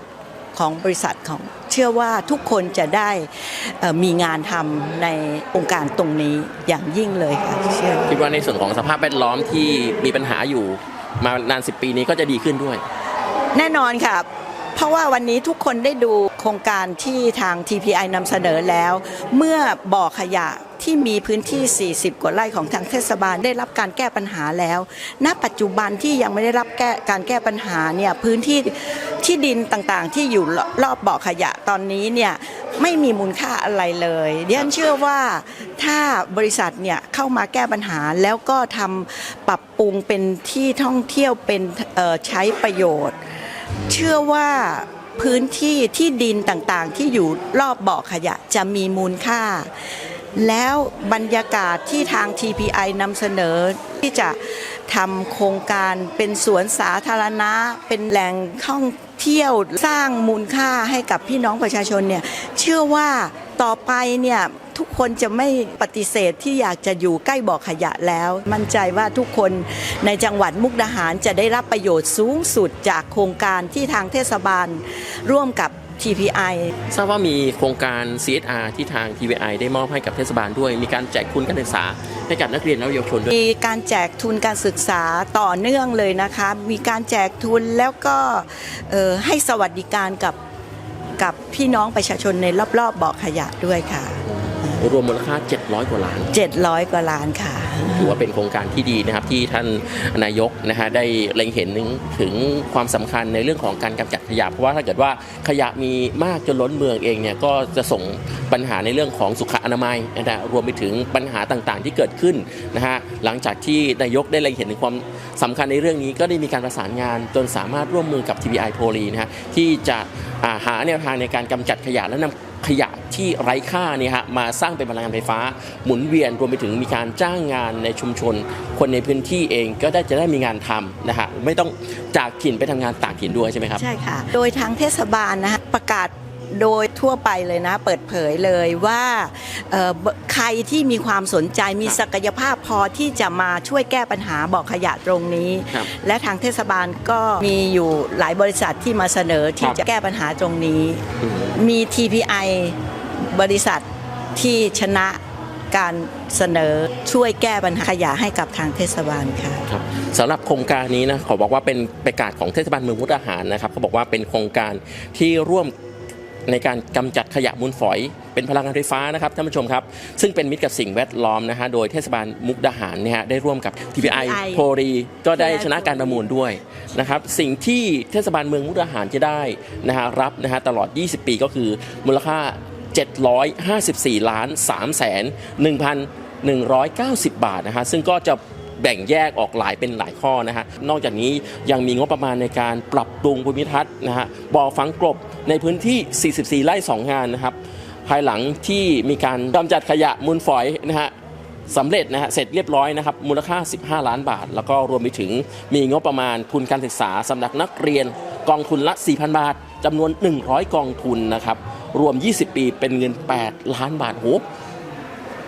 ของบริษัทของเชื่อว่าทุกคนจะได้เอ่อมีงานทำในองค์การตรงนี้อย่างยิ่งเลยค่ะเชื่อคิดว่าในส่วนของสภาพแวดล้อมที่มีปัญหาอยู่มานาน10ปีนี้ก็จะดีขึ้นด้วย แน่นอนค่ะเพราะว่าวันนี้ทุกคนได้ดูโครงการที่ทาง TPI นำเสนอแล้ว เมื่อบ่อขยะ ที่มีพื้นที่ 40 กว่าไร่ของทางเทศบาลได้รับการแก้ปัญหาแล้ว ณ ปัจจุบันที่ยังไม่ได้รับแก้การแก้ปัญหาเนี่ยพื้นที่ที่ดินต่างๆ ที่อยู่รอบบ่อขยะตอนนี้เนี่ยไม่มีมูลค่าอะไรเลยเดียนเชื่อว่าถ้าบริษัทเนี่ยเข้ามาแก้ปัญหาแล้วก็ทำปรับปรุงเป็นที่ท่องเที่ยวเป็นใช้ประโยชน์ เชื่อว่าพื้นที่ที่ดินต่างๆ ที่อยู่รอบบ่อขยะจะมีมูลค่า แล้วบรรยากาศที่ทาง TPI นำเสนอที่จะทำโครงการเป็นสวนสาธารณะ เป็นแหล่งท่องเที่ยวสร้างมูลค่าให้กับพี่น้องประชาชนเนี่ยเชื่อว่าต่อไปเนี่ยทุกคนจะไม่ปฏิเสธที่อยากจะอยู่ใกล้บ่อขยะแล้ว มั่นใจว่าทุกคนในจังหวัดมุกดาหารจะได้รับประโยชน์สูงสุดจากโครงการที่ทางเทศบาล ร่วมกับ TPI ทราบว่ามีโครงการ CSR ที่ทาง TVI ได้มอบให้กับเทศบาลด้วย มีการแจกทุนการศึกษาให้กับนักเรียนและเยาวชนด้วย มีการแจกทุนการศึกษาต่อเนื่องเลยนะคะ มีการแจกทุนแล้วก็เอ่อให้สวัสดิการกับกับพี่น้องประชาชนในรอบๆบ่อขยะด้วยค่ะ รวมมูลค่า 700 กว่าล้าน 700 กว่าล้านค่ะถือว่าเป็นโครงการที่ดีนะครับที่ท่านนายกนะฮะได้เล็งเห็นถึงถึงความสำคัญในเรื่องของการกำจัดขยะเพราะว่าถ้าเกิดว่าขยะมีมากจนล้นเมืองเองเนี่ยก็จะส่งปัญหาในเรื่องของสุขอนามัยนะฮะรวมไปถึงปัญหาต่างๆ ที่เกิดขึ้นนะฮะหลังจากที่นายกได้เล็งเห็นถึงความสำคัญในเรื่องนี้ก็ได้มีการประสานงานจนสามารถร่วมมือกับ TBI โพลีนะฮะที่จะอ่าหาแนวทางในการกำจัดขยะและนำ ขยะที่ไร้ค่านี่ฮะมาสร้างเป็นพลังงานไฟฟ้า หมุนเวียนรวมไปถึงมีการจ้างงานในชุมชน คนในพื้นที่เองก็ได้จะได้มีงานทำนะฮะไม่ต้องจากถิ่นไปทำงานต่างถิ่นด้วยใช่ไหมครับ ใช่ค่ะ โดยทางเทศบาลนะคะประกาศ โดยทั่วไปเลยนะ เปิดเผยเลยว่าเอ่อเบใครที่มีความสนใจมีศักยภาพพอที่จะมาช่วยแก้ปัญหาบ่อขยะตรงนี้ครับและทางเทศบาลก็มีอยู่หลายบริษัทที่มาเสนอที่ครับจะแก้ปัญหาตรงนี้อืมมี TPI บริษัทที่ชนะการเสนอช่วยแก้ปัญหาขยะให้กับทางเทศบาลค่ะครับสำหรับโครงการนี้นะขอบอกว่าเป็นประกาศของเทศบาลเมืองมุกดาหารนะครับเขาบอกว่าเป็นโครงการที่ร่วม ในการกำจัดขยะมูลฝอย เป็นพลังงานไฟฟ้านะครับท่านผู้ชมครับ ซึ่งเป็นมิตรกับสิ่งแวดล้อมนะฮะโดยเทศบาลมุกดาหารเนี่ยฮะได้ร่วมกับ TPI TPI โพรีก็ได้ชนะการประมูลด้วยนะครับสิ่งที่เทศบาลเมืองมุกดาหารจะได้นะฮะรับนะฮะตลอด 20 ปีก็คือมูลค่า 754 ล้าน3แสน1,190 บาทนะฮะซึ่งก็จะแบ่งแยกออกหลายเป็นหลายข้อนะฮะ นอกจากนี้ยังมีงบประมาณในการปรับปรุงภูมิทัศน์นะฮะบ่อฝังกลบ ในพื้นที่ 44 ไร่ 2 งานนะครับ ภายหลังที่มีการกำจัดขยะมูลฝอยนะฮะสำเร็จนะฮะเสร็จเรียบร้อยนะครับมูลค่า 15 ล้านบาท แล้วก็รวมไปถึงมีงบประมาณทุนการศึกษาสำหรับนักเรียนกองทุนละ 4,000 บาทจำนวน 100 กองทุนนะครับ รวม 20 ปีเป็นเงิน 8 ล้านบาทโห